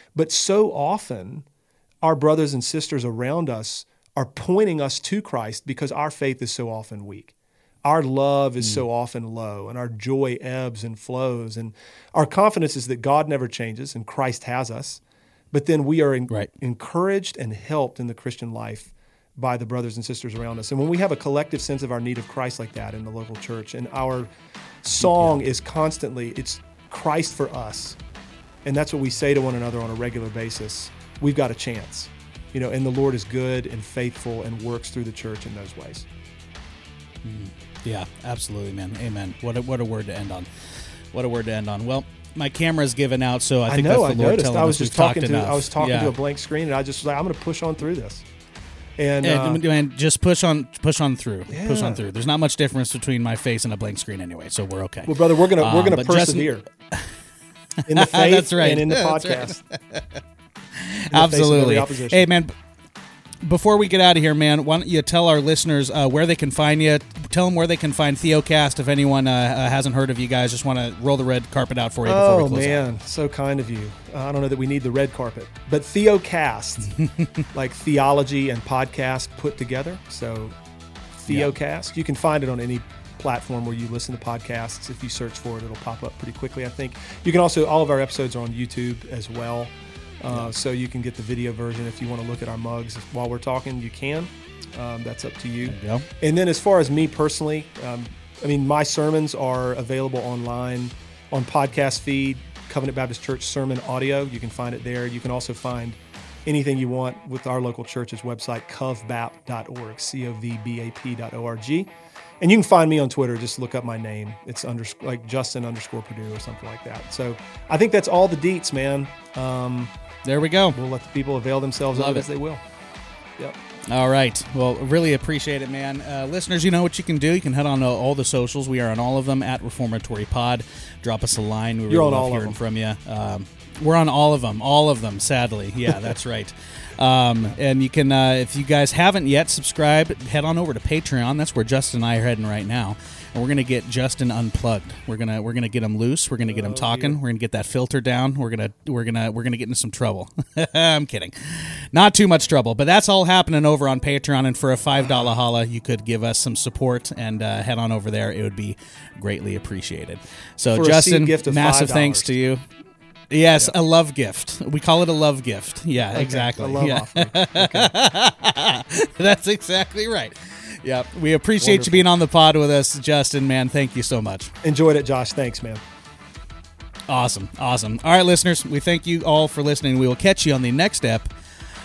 But so often, our brothers and sisters around us are pointing us to Christ because our faith is so often weak. Our love is so mm. often low, and our joy ebbs and flows. And our confidence is that God never changes and Christ has us. But then we are en- Right. encouraged and helped in the Christian life by the brothers and sisters around us. And when we have a collective sense of our need of Christ like that in the local church, and our song is constantly, it's Christ for us. And that's what we say to one another on a regular basis. We've got a chance. You know, and the Lord is good and faithful and works through the church in those ways. Mm. Yeah, absolutely, man. Amen. What a, what a word to end on. What a word to end on. Well, my camera's given out, so I I, know. I that's the Lord noticed. telling I was us just talking to. enough. I was talking Yeah. to a blank screen, and I just was like, I'm going to push on through this. And, And, uh, and just push on, push on through, push on through. There's not much difference between my face and a blank screen anyway, so we're okay. well, brother, we're gonna we're Um, gonna Justin- persevere in the faith That's right. and in the podcast. In the face of Absolutely. opposition. Hey, man. Before we get out of here, man, why don't you tell our listeners uh, where they can find you? Tell them where they can find Theocast. If anyone uh, uh, hasn't heard of you guys, just want to roll the red carpet out for you before Oh we close out. man, so kind of you. Uh, I don't know that we need the red carpet, but Theocast, like theology and podcast put together. So Theocast, you can find it on any platform where you listen to podcasts. If you search for it, it'll pop up pretty quickly. I think you can also all of our episodes are on YouTube as well, uh, so you can get the video version if you want to look at our mugs while we're talking. You can. Um, that's up to you. And then as far as me personally, um, I mean, my sermons are available online on podcast feed, Covenant Baptist Church Sermon Audio. You can find it there. You can also find anything you want with our local church's website, covbap.org, C-O-V-B-A-P.org. And you can find me on Twitter. Just look up my name. It's under, like Justin underscore Perdue or something like that. So I think that's all the deets, man. Um, There we go. we'll let the people avail themselves Love of it as they will. Yep. All right. Well, really appreciate it, man. Uh, listeners, you know what you can do. You can head on to all the socials. We are on all of them at Reformatory Pod. Drop us a line. We You're on love all hearing from you. Um, we're on all of them. All of them, sadly. Yeah, that's right. Um, and you can, uh, if you guys haven't yet subscribed, head on over to Patreon. That's where Justin and I are heading right now. And we're gonna get Justin unplugged. We're gonna we're gonna get him loose. We're gonna get him talking. We're gonna get that filter down. We're gonna we're gonna we're gonna get into some trouble. I'm kidding, not too much trouble, but that's all happening over on Patreon. And for a five dollar holla, you could give us some support and uh, head on over there. It would be greatly appreciated. So For Justin, gift of massive $5. thanks to you. Yes, a love gift. We call it a love gift. Yeah, Okay, exactly. Yeah. offering. That's exactly right. Yep. We appreciate you being on the pod with us, Justin, man. Thank you so much. Enjoyed it, Josh. Thanks, man. Awesome. Awesome. All right, listeners, we thank you all for listening. We will catch you on the next step